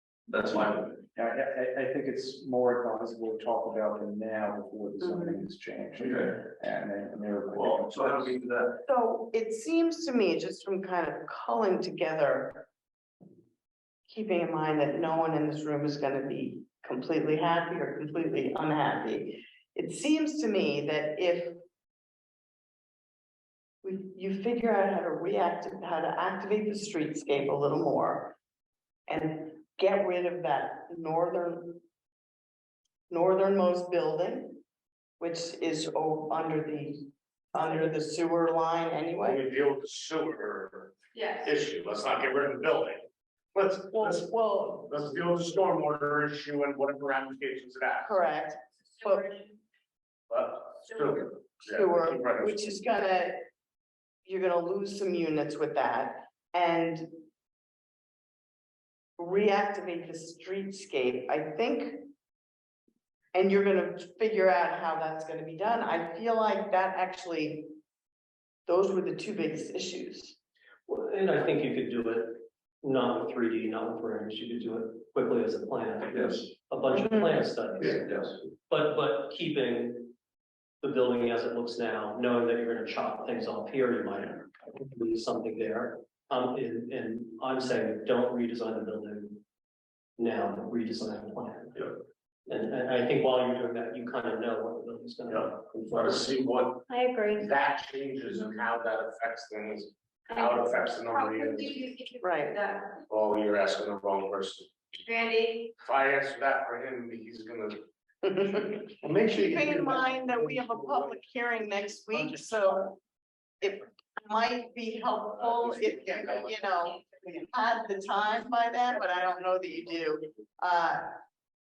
That's my, I, I, I think it's more advisable to talk about them now before the zoning is changed. Okay. And then, and they're. well, so how do we do that? So it seems to me, just from kind of culling together, keeping in mind that no one in this room is gonna be completely happy or completely unhappy. It seems to me that if we, you figure out how to react, how to activate the streetscape a little more and get rid of that northern, northernmost building, which is o- under the under the sewer line When anyway. we deal with the sewer Yes. issue, let's not get rid of the building. Let's, let's, well, let's deal with the stormwater issue and whatever ramifications it has. Correct, but But sewer, yeah, sewer, right. which is gonna, you're gonna lose some units with that and reactivate the streetscape, I think. And you're gonna figure out how that's gonna be done. I feel like that actually, those were the two biggest issues. Well, and I think you could do it not with three D, not with renderings, you could do it quickly as a plan. Yes, A bunch of Mhm. plan studies, yes, but, but keeping the building as it looks now, knowing that you're gonna chop things off here, you might lose something there. Um, and, and I'm saying, don't redesign the building now, but redesign the plan. Yeah. And, and I think while you're doing that, you kind of know what the building's gonna Yeah, look we want to see what I agree. that changes and how that affects things, how it affects the number of units. Right. Oh, you're asking the wrong person. Randy, If I answer that for him, he's gonna. Well, Make sure. you Keeping do that. in mind that we have a public hearing next week, so it might be helpful if, you know, we had the time by then, but I don't know that you do. Uh,